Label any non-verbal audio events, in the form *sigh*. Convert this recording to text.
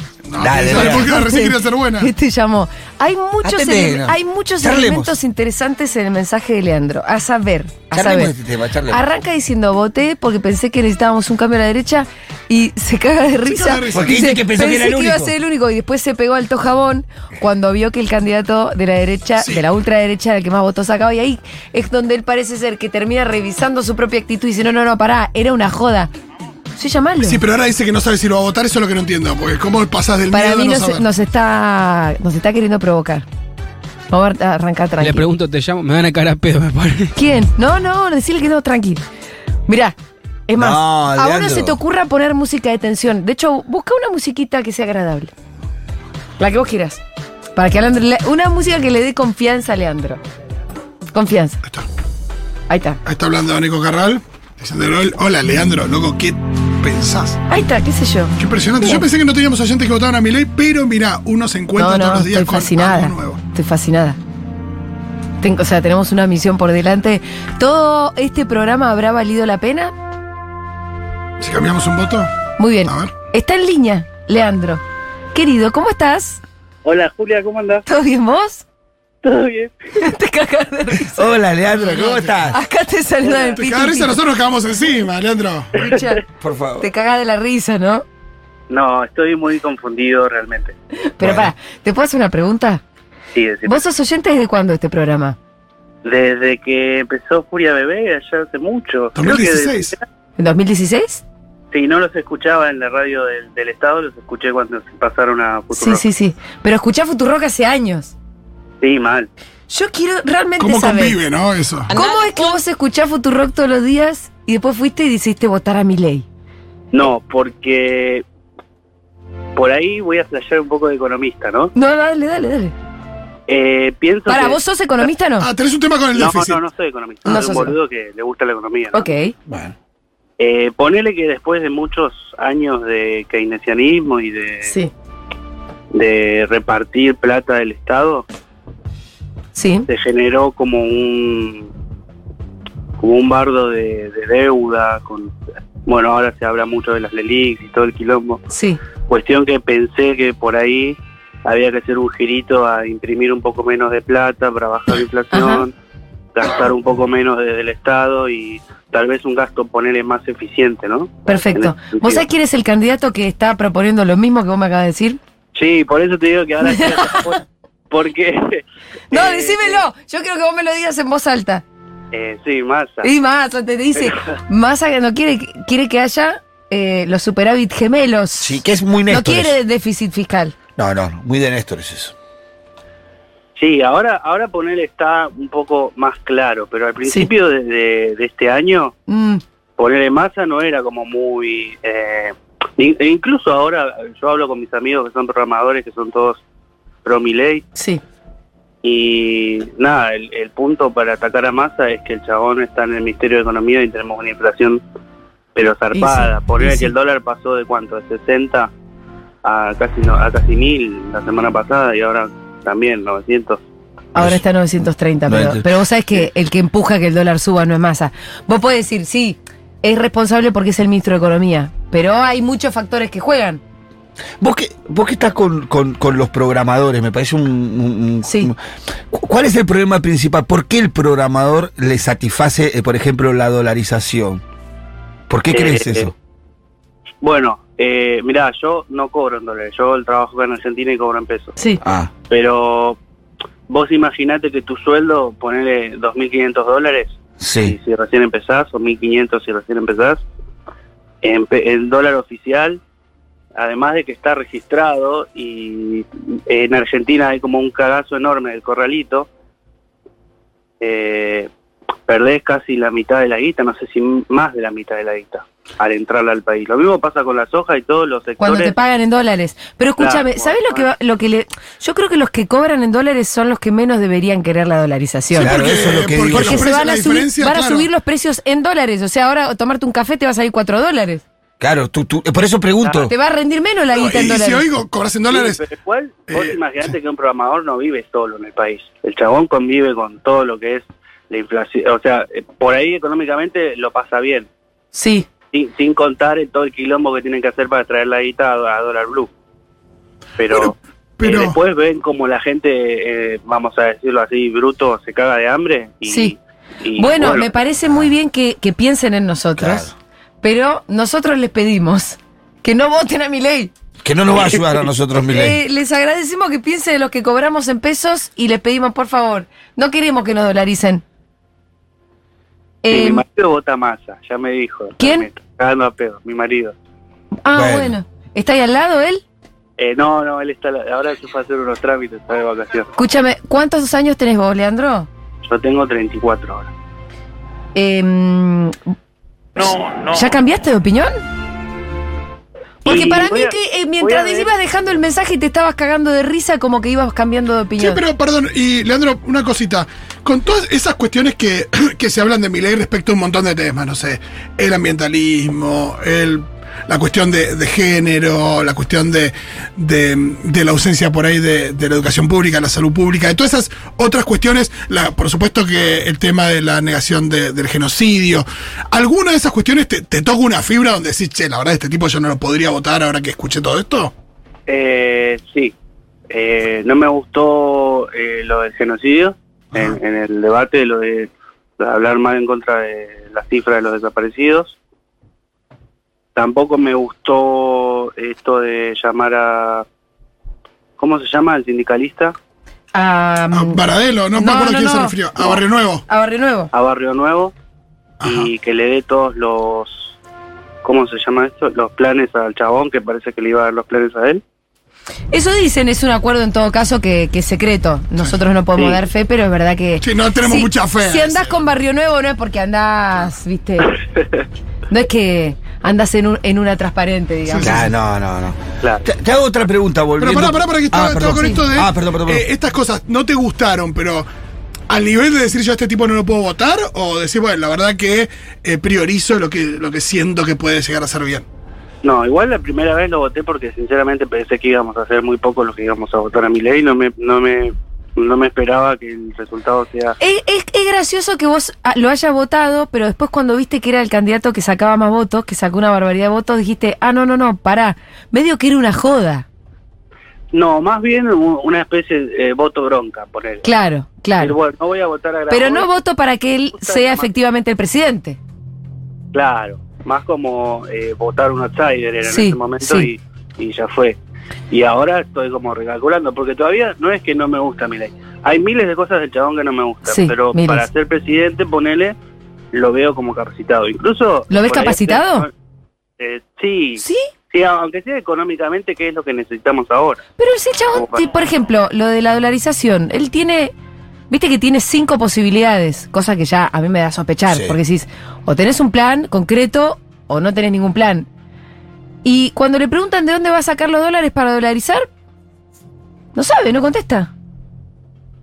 No, Dale, ¿sabes dale. por qué la recién quería ser buena? Este llamó. Hay muchos, Atendé, ele- no. hay muchos Charlemos. elementos interesantes en el mensaje de Leandro. A saber, a Charlemos saber. de este tema, charlemos. Arranca diciendo, voté porque pensé que necesitábamos un cambio a la derecha y se caga de risa. caga de risa. Porque dice que pensó que era el iba a único". ser el único y después se pegó alto jabón cuando vio que el candidato de la derecha, de la ultraderecha, era el que más votos sacaba. Y ahí es donde él parece ser que termina revisando su propia actitud y dice, no, no, no, pará, era una joda. Sí, llamalo. Sí, pero ahora dice que no sabe si lo va a votar, eso es lo que no entiendo, porque cómo pasás del Para miedo mí a no nos, saber. nos está, nos está queriendo provocar. Vamos a arrancar Le tranquilo. pregunto, te llamo, me van a cagar a pedo, me parece. ¿Quién? No, no, decirle que no, tranquilo. Mirá, es más, No, a vos no Leandro. se te ocurra poner música de tensión. De hecho, busca una musiquita que sea agradable. La que vos quieras. Para que a Leandro le- Una música que le dé confianza a Leandro. Confianza. Ahí está. Ahí está. Ahí está hablando Nico Carral, diciéndole, hola Leandro, loco, ¿qué pensás? Ahí está, qué sé yo. Qué impresionante. Yo pensé que no teníamos oyentes que votaban a mi ley, pero mirá, uno se no, encuentra no, todos los días estoy con fascinada. algo nuevo. Estoy fascinada. Ten- o sea, tenemos una misión por delante. ¿Todo este programa habrá valido la pena? Si cambiamos un voto, Muy bien. A ver. Está en línea, Leandro. Querido, ¿cómo estás? Hola Julia, ¿cómo andás? ¿Todo bien vos? ¿Todo bien? *laughs* te cagas de risa. Hola, Leandro, ¿cómo estás? Acá te saluda el te piti. cada risa piti. nosotros nos cagamos encima, Leandro. Richard, Por favor. te cagas de la risa, ¿no? No, estoy muy confundido realmente. Pero para, ¿te puedo hacer una pregunta? Sí, decime. ¿Vos sos oyente desde cuándo este programa? Desde que empezó Furia Bebé, allá hace mucho. Creo que desde- 2016. ¿En 2016? sí, no los escuchaba en la radio del, del Estado, los escuché cuando se pasaron a Sí, Futuro. sí, sí. Pero escuché Futurock hace años. Sí, mal. Yo quiero realmente ¿Cómo saber. convive, no? Eso. ¿Cómo es que vos escuchás Futurock todos los días y después fuiste y decidiste votar a mi ley? No, porque por ahí voy a flashear un poco de economista, ¿no? No, dale, dale, dale. Eh, pienso Para, que... ¿vos sos economista o no? Ah, tenés un tema con el No, déficit. no, no soy economista. No soy sos- un boludo que le gusta la economía. ¿no? Ok. Bueno. Eh, ponele que después de muchos años de keynesianismo y de, Sí. de repartir plata del Estado, Sí. se generó como un como un bardo de, de deuda con bueno ahora se habla mucho de las LELIX y todo el quilombo Sí. cuestión que pensé que por ahí había que hacer un girito a imprimir un poco menos de plata para bajar *laughs* la inflación gastar un poco menos desde el Estado y tal vez un gasto ponerle más eficiente no Perfecto. En ese sentido. ¿Vos sabés quién es el candidato que está proponiendo lo mismo que vos me acabas de decir? sí por eso te digo *laughs* que ahora estoy acá, por- porque No, eh, decímelo. Yo quiero que vos me lo digas en voz alta. eh, sí masa Y más, te dice. Más no quiere, quiere que haya eh, los superávit gemelos. Sí, que es muy no Néstor. eso. quiere déficit fiscal. No, no, no, muy de Néstor es eso. Sí, ahora, ahora poner está un poco más claro, pero al principio de, de- de este año, Mm, ponerle masa no era como muy... eh, ni- e incluso ahora yo hablo con mis amigos que son programadores, que son todos pro Milei, sí. Y nada, el, el punto para atacar a Massa es que el chabón está en el Ministerio de Economía y tenemos una inflación pero zarpada. Y sí, Poner y que sí. el dólar pasó de cuánto, de 60 a casi no, a casi mil la semana pasada y ahora también 900. Ahora está 930, pero, Noventa. pero vos sabés que el que empuja que el dólar suba no es masa. Vos podés decir, sí, es responsable porque es el ministro de Economía, pero hay muchos factores que juegan. Vos que, vos que estás con, con- con los programadores, me parece un... un- un- Sí. un- ¿Cu- ¿Cuál es el problema principal? ¿Por qué el programador le satisface, eh, por ejemplo, la dolarización? ¿Por qué Eh, crees eh, eso? Bueno, eh, mirá, yo no cobro en dólares, yo el trabajo en Argentina y cobro en pesos. Sí. Ah, Pero vos imaginate que tu sueldo, ponele 2.500 dólares, sí. si, si recién empezás, o 1.500 si recién empezás, en, pe- en dólar oficial, además de que está registrado y en Argentina hay como un cagazo enorme del corralito, eh, perdés casi la mitad de la guita, no sé si m- más de la mitad de la guita al entrarla al país. Lo mismo pasa con la soja y todos los sectores. Cuando te pagan en dólares. Pero escúchame, Claro, ¿sabés lo que, va- lo que le.? Yo creo que los que cobran en dólares son los que menos deberían querer la dolarización. Sí, Claro, eso es lo que digo. los Porque se precios- van la a, subir, diferencia, van a claro. subir los precios en dólares. O sea, ahora tomarte un café te va a salir 4 dólares. Claro, tú, tú- eh, por eso pregunto. Ah, Te va a rendir menos la No, guita en y, si dólares. hoy co- cobras en dólares, Sí, pero igual, vos Eh, imaginate que un programador no vive solo en el país. El chabón convive con todo lo que es la inflación. O sea, eh, por ahí económicamente lo pasa bien, Sí. sin, sin contar el- todo el quilombo que tienen que hacer para traer la guita a, a dólar blue. Pero, Bueno, eh, pero después ven como la gente, eh, vamos a decirlo así, bruto, se caga de hambre. Y, Sí. y Bueno, me parece muy bien que, que piensen en nosotros, Claro. pero nosotros les pedimos que no voten a mi ley. Eh, Que no nos va a *laughs* ayudar a nosotros, Milei. les agradecemos que piensen en los que cobramos en pesos y les pedimos, por favor, no queremos que nos dolaricen. sí, Eh, mi marido vota masa, ya me dijo. ¿Quién? Me está cagando a pedo, mi marido. ah, bueno. Bueno. ¿Está ahí al lado él? Eh, no, no, él está, ahora se fue a hacer unos trámites, está de vacaciones. Escúchame, ¿cuántos años tenés vos, Leandro? Yo tengo 34 ahora. Eh, No, no. ¿Ya cambiaste de opinión? Porque Y para voy mí a- que eh, mientras voy a ver. ibas dejando el mensaje y te estabas cagando de risa como que ibas cambiando de Sí, opinión. pero perdón, y Leandro, una cosita. Con todas esas cuestiones que, *clears throat* que se hablan de mi ley respecto a un montón de temas, no sé, el ambientalismo, el, la cuestión de, de género, la cuestión de, de, de la ausencia por ahí de, de la educación pública, la salud pública, de todas esas otras cuestiones, la- por supuesto que el tema de la negación de- del genocidio, ¿alguna de esas cuestiones te, te toca una fibra donde decís, che, la verdad, este tipo yo no lo podría votar ahora que escuché todo esto? Eh, sí. Eh, no me gustó eh, lo del genocidio en, en el debate, lo de hablar mal en contra de las cifras de los desaparecidos. Tampoco me gustó esto de llamar a... ¿Cómo se llama? El sindicalista. Ah, A Baradelo, no, me No, acuerdo no, a quién se no. refirió, a Barrio Nuevo. A Barrio Nuevo. A Barrio Nuevo. Y que le dé todos los... ¿Cómo se llama esto? Los planes al chabón, que parece que le iba a dar los planes a él. Eso dicen, es un acuerdo en todo caso que, que es secreto. Nosotros no podemos Sí. dar fe, pero es verdad que. Sí, no tenemos Si- mucha fe. Si andás Sí. con Barrio Nuevo no es porque andás, viste. No es que andás en, un- en una transparente, digamos. Claro, no, no, no. Claro. Te, te hago otra pregunta, volviendo. Pero pará, pará, pará, que estaba, Ah, estaba perdón. con esto de. Ah, perdón, perdón. perdón. eh, estas cosas no te gustaron, pero. Al nivel de decir yo a este tipo no lo puedo votar, o decir, bueno, la verdad que eh, priorizo lo que, lo que siento que puede llegar a ser bien. No, igual la primera vez lo voté porque sinceramente pensé que íbamos a ser muy pocos los que íbamos a votar a mi ley. No me, no me, no me esperaba que el resultado sea. Es, es- es gracioso que vos ah, lo hayas votado, pero después cuando viste que era el candidato que sacaba más votos, que sacó una barbaridad de votos, dijiste, ah, no, no, no, pará. Medio que era una joda. No, más bien u- una especie de eh, voto bronca, por él. Claro, claro. Bueno, no voy a votar a Grabois. Pero no voto para que él sea efectivamente el presidente. Claro, más como eh, votar un outsider era Sí, en ese momento sí. y, y ya fue. Y ahora estoy como recalculando, porque todavía no es que no me gusta mi ley. Hay miles de cosas del chabón que no me gustan, Sí, pero miles. para ser presidente, ponele, lo veo como capacitado. Incluso... ¿Lo ves por ahí- capacitado? Eh, sí, ¿Sí? sí, aunque sea económicamente, que es lo que necesitamos ahora. Pero ese chabón, Como para- ti- por ejemplo, lo de la dolarización, él tiene, viste que tiene cinco posibilidades, cosa que ya a mí me da a sospechar, Sí. porque decís, o tenés un plan concreto o no tenés ningún plan. Y cuando le preguntan de dónde va a sacar los dólares para dolarizar, no sabe, no contesta.